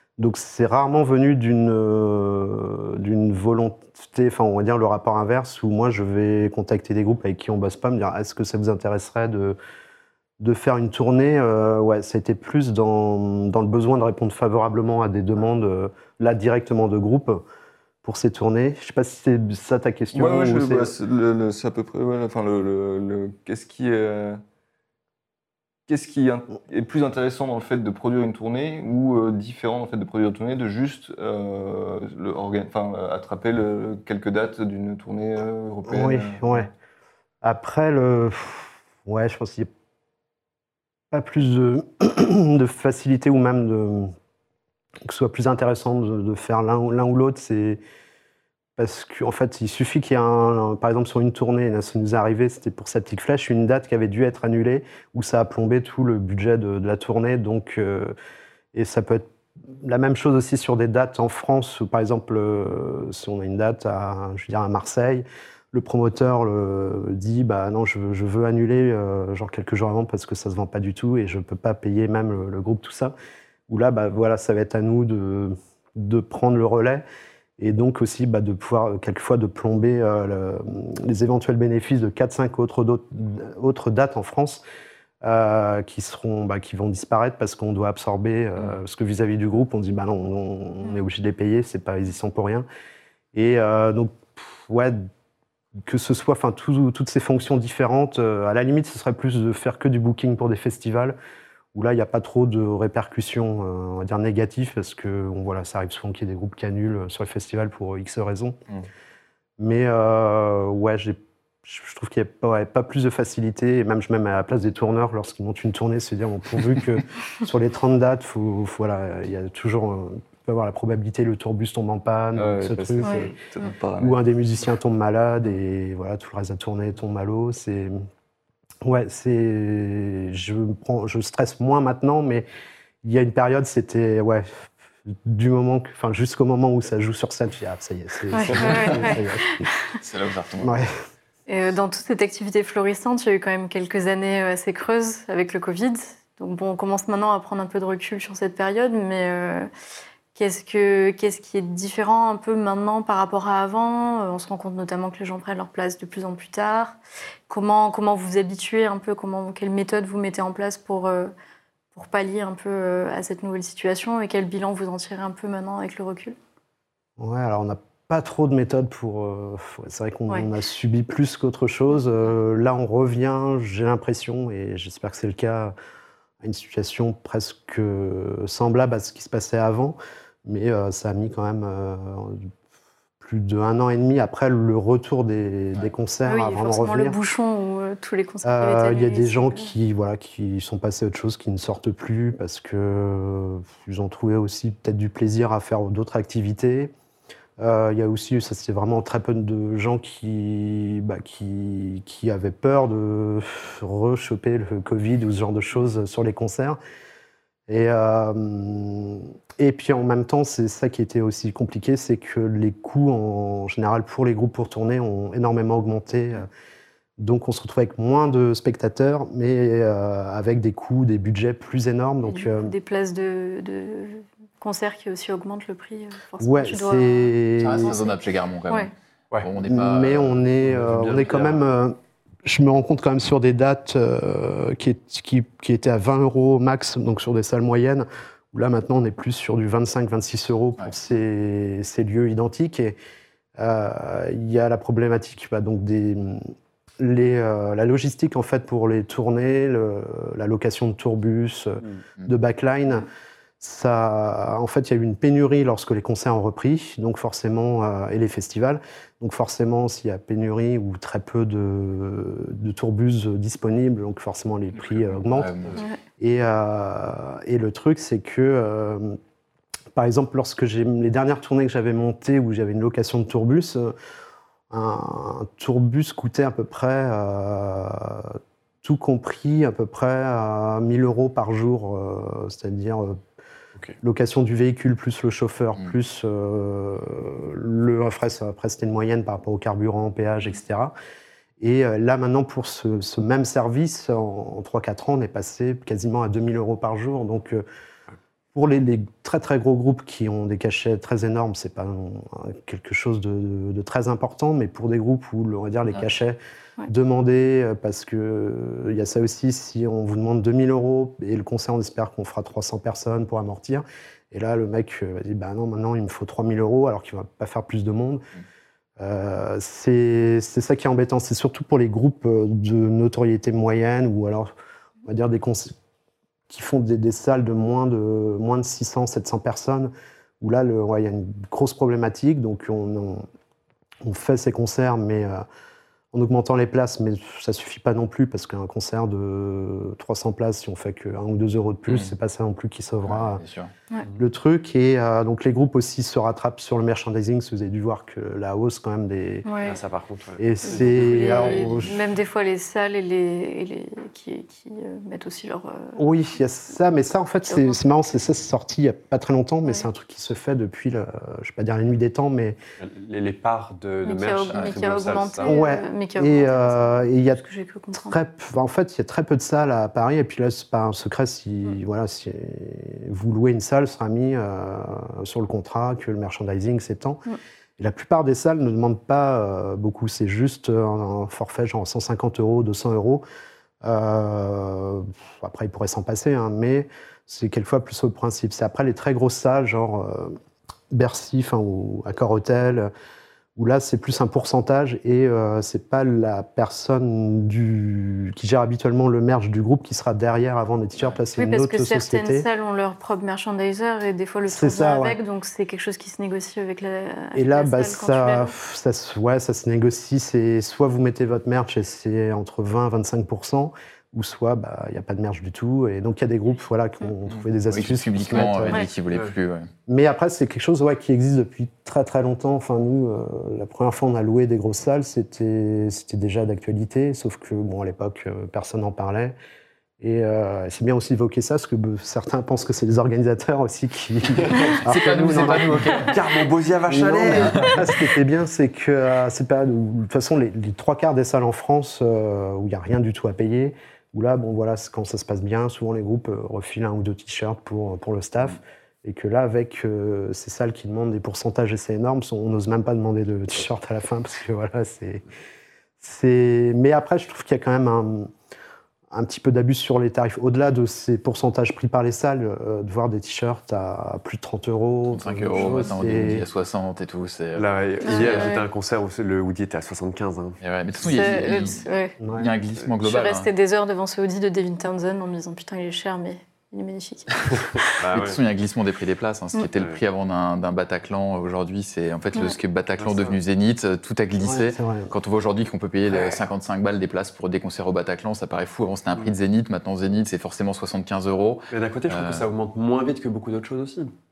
Donc c'est rarement venu d'une euh, d'une volonté, enfin on va dire le rapport inverse, où moi je vais contacter des groupes avec qui on bosse pas, me dire est-ce que ça vous intéresserait de, de faire une tournée euh, Ouais, c'était plus dans, dans le besoin de répondre favorablement à des demandes, euh, là directement de groupes, pour ces tournées. Je sais pas si c'est ça ta question. Ouais, ouais, ou c'est- bah, c'est le- le- c'est à peu près. ouais, enfin, le, le- le- qu'est-ce qui est, qu'est-ce qui est plus intéressant dans le fait de produire une tournée ou euh, différent dans le fait de produire une tournée de juste euh, le enfin, euh, attraper le- quelques dates d'une tournée euh, européenne. Oui, euh, ouais. Après, le... ouais, je pense qu'il n'y a pas plus de, de facilité ou même de... que ce soit plus intéressant de, faire l'un ou l'autre. C'est parce qu'en fait, il suffit qu'il y ait un, par exemple, sur une tournée, là, ça nous est arrivé, c'était pour Septic Flash, une date qui avait dû être annulée, où ça a plombé tout le budget de, la tournée. Donc, euh, et ça peut être la même chose aussi sur des dates en France, où, par exemple, euh, si on a une date à, je veux dire, à Marseille, le promoteur le, dit bah non je veux, annuler euh, genre quelques jours avant parce que ça se vend pas du tout et je peux pas payer même le groupe tout ça où là bah voilà ça va être à nous de, de prendre le relais et donc aussi bah, de pouvoir euh, quelquefois de plomber euh, le- les éventuels bénéfices de 4-5 autres, dates en France euh, qui seront bah, qui vont disparaître parce qu'on doit absorber euh, parce que vis-à-vis du groupe on dit bah non on, on est obligé de les payer c'est pas ils y sont pour rien. Et donc pff, ouais que ce soit tout- toutes ces fonctions différentes à la limite ce serait plus de faire que du booking pour des festivals où là il n'y a pas trop de répercussions euh, on va dire négatives parce que on, voilà ça arrive souvent qu'il y ait des groupes qui annulent euh, sur les festivals pour X raisons Mm. mais euh, ouais je trouve qu'il n'y a pas, ouais, pas plus de facilité, et même je à la place des tourneurs lorsqu'ils montent une tournée, se dire, bon, pourvu que sur les 30 dates, faut, faut- voilà, il y a toujours, euh, peut avoir la probabilité le tourbus tombe en panne, Ouais, ce truc, Ouais. paramètre. ou un des musiciens tombe malade et voilà, tout le reste de la tournée tombe à l'eau. C'est, ouais, c'est, je me prends, je stresse moins maintenant, mais il y a une période, c'était, ouais, du moment, que- enfin jusqu'au moment où ça joue sur scène, je dis, ah, ça y est, c'est Ouais, ouais, ouais. là où ça retombe. Ouais. Et euh, dans toute cette activité florissante, il y a eu quand même quelques années euh, assez creuses avec le Covid. Donc bon, on commence maintenant à prendre un peu de recul sur cette période, mais euh, qu'est-ce, que, qu'est-ce qui est différent un peu maintenant par rapport à avant? Euh, On se rend compte notamment que les gens prennent leur place de plus en plus tard. Comment, comment vous vous habituez un peu? Comment, Quelle méthode vous mettez en place pour, euh, pour pallier un peu euh, à cette nouvelle situation? Et quel bilan vous en tirez un peu maintenant avec le recul? Ouais, alors on n'a pas trop de méthodes pour. euh, c'est vrai qu'on Ouais. a subi plus qu'autre chose. Euh, là, on revient, j'ai l'impression, et j'espère que c'est le cas, à une situation presque semblable à ce qui se passait avant. Mais euh, ça a mis quand même euh, plus d'un an et demi après le retour des, des concerts Oui, à vraiment forcément le revenir. bouchon où euh, tous les concerts Euh, Il y a des gens qui, voilà, qui sont passés à autre chose, qui ne sortent plus parce que ils ont trouvé aussi peut-être du plaisir à faire d'autres activités. Euh, Il y a aussi, ça c'est vraiment très peu de gens qui, bah, qui, qui avaient peur de rechoper le Covid ou ce genre de choses sur les concerts. Et, euh, et puis en même temps, c'est ça qui était aussi compliqué, c'est que les coûts en général pour les groupes pour tourner ont énormément augmenté. Donc on se retrouve avec moins de spectateurs, mais euh, avec des coûts, des budgets plus énormes. Donc euh, des places de, de concerts qui aussi augmentent le prix. Forcément, ouais, tu dois- c'est. Ça reste raisonnable chez Garamond quand même. Ouais. Bon, on n'est pas. mais on est, on euh, est quand même. Je me rends compte quand même sur des dates euh, qui, est- qui, qui étaient à 20 euros max, donc sur des salles moyennes, où là maintenant on est plus sur du 25-26 euros pour Ouais. ces, ces lieux identiques. Et euh, il y a la problématique bah, donc des, les, euh, la logistique en fait pour les tournées, le- la location de tourbus, euh, Mm. de backline. Ça, en fait, il y a eu une pénurie lorsque les concerts ont repris, donc forcément, et les festivals. Donc forcément, s'il y a pénurie ou très peu de, de tourbus disponibles, donc forcément les prix augmentent. Et, euh, et le truc, c'est que, euh, par exemple, lorsque j'ai les dernières tournées que j'avais montées où j'avais une location de tourbus, euh, un, un tourbus coûtait à peu près, euh, tout compris, à peu près à 1000 euros par jour, c'est-à-dire location du véhicule plus le chauffeur, Mm. plus euh, le frais, ça, après c'était une moyenne par rapport au carburant, péage, etc. Et euh, là, maintenant, pour ce, ce même service, en, en 3-4 ans, on est passé quasiment à 2000 euros par jour. Donc, euh, pour les, les très très gros groupes qui ont des cachets très énormes, c'est pas quelque chose de, de- de très important, mais pour des groupes où, on va dire, les cachets Ouais. demandés, euh, parce que euh, il y a ça aussi, si on vous demande 2000 euros et le concert, on espère qu'on fera 300 personnes pour amortir, et là, le mec euh, va dire, bah non, maintenant, il me faut 3000 euros, alors qu'il va pas faire plus de monde. Euh, c'est ça qui est embêtant. C'est surtout pour les groupes de notoriété moyenne ou alors, on va dire, des concerts qui font des, des salles de moins de, moins de 600, 700 personnes, où là, ouais, il y a une grosse problématique. Donc, on, on- on fait ces concerts, mais euh, en augmentant les places, mais ça suffit pas non plus, parce qu'un concert de 300 places, si on fait que 1 ou 2 euros de plus, Mhm. c'est pas ça non plus qui sauvera ouais, le truc. Et euh, donc, les groupes aussi se rattrapent sur le merchandising, que vous avez dû voir que la hausse, quand même, des. Ouais. Ah, ça, par contre, ouais. Et c'est. Les- alors, je- Même des fois les salles et les, et les- qui, qui, euh, mettent aussi leur. euh, Oui, il y a ça, mais ça, en fait, c'est c'est marrant, c'est ça, c'est sorti il n'y a pas très longtemps, mais Ouais. c'est un truc qui se fait depuis, le, je vais pas dire la nuit des temps, mais. Les, les parts de, de qui a, merch mais qui a augmenté. ça. Ouais. Euh, mais qui a Et il y a très, en fait, il y a très peu de salles à Paris, et puis là, c'est pas un secret si, voilà, si vous louez une salle, sera mis euh, sur le contrat que le merchandising s'étend. Mm. La plupart des salles ne demandent pas euh, beaucoup, c'est juste un, un forfait genre 150 euros, 200 euros. Euh, après, ils pourraient s'en passer, hein, mais c'est quelquefois plus au principe. C'est après les très grosses salles, genre euh, Bercy enfin, ou Accor Hotel, où là, c'est plus un pourcentage et euh, c'est pas la personne du, qui gère habituellement le merge du groupe qui sera derrière avant les t-shirts. Là, c'est Oui, une parce autre que certaines salles ont leur propre merchandiser et des fois le C'est ça, ouais. avec, donc c'est quelque chose qui se négocie avec la. Et avec là, la bah, salle ça, ça, se- ouais, ça se négocie. C'est soit vous mettez votre merch et c'est entre 20 et 25 ou soit bah, il n'y a pas de merch du tout. Et donc il y a des groupes voilà, qui ont trouvé des Oui, qui astuces. se publiquement euh, voulait Ouais. plus. ouais. Mais après, c'est quelque chose ouais, qui existe depuis très très longtemps. Enfin, nous, euh, la première fois on a loué des grosses salles, c'était déjà d'actualité, sauf que bon, à l'époque, euh, personne n'en parlait. Et euh, c'est bien aussi d'évoquer ça, parce que bah, certains pensent que c'est les organisateurs aussi qui. C'est pas nous, c'est pas nous, ok. Car mon Bosia va chaler ce qui était bien, c'est que euh, c'est pas. De toute façon, les, les trois quarts des salles en France euh, où il n'y a rien du tout à payer, où là, bon voilà, quand ça se passe bien, souvent les groupes euh, refilent un ou deux t-shirts pour, pour le staff. Et que là, avec euh, ces salles qui demandent des pourcentages assez énormes, on n'ose même pas demander de t-shirt à la fin parce que voilà, c'est. c'est- Mais après, je trouve qu'il y a quand même un, un petit peu d'abus sur les tarifs. Au-delà de ces pourcentages pris par les salles, euh, de voir des t-shirts à plus de 30 euros. 5 enfin, euros, maintenant, dit à 60 et tout. c'est- Là, hier, ouais. j'étais à un concert où le Woody était à 75. hein. Et ouais, mais de toute façon, il y, a- C'est- il y a- euh, ouais. Ouais. il y a un glissement Je suis global. hein. restée des heures devant ce Audi de Devin Townsend en me disant putain, il est cher, mais il est magnifique. Bah de toute façon, il y a un glissement des prix des places. hein. Ce qui était le prix avant d'un d'un Bataclan, aujourd'hui, c'est en fait le- ce que Bataclan Ouais, devenu Zénith, euh, tout a glissé. Ouais. Quand on voit aujourd'hui qu'on peut payer les 55 balles des places pour des concerts au Bataclan, ça paraît fou. Avant, c'était un prix de Zénith. Maintenant, Zénith, c'est forcément 75 euros. Mais d'un côté, je trouve Euh. que ça augmente moins vite que beaucoup d'autres choses aussi.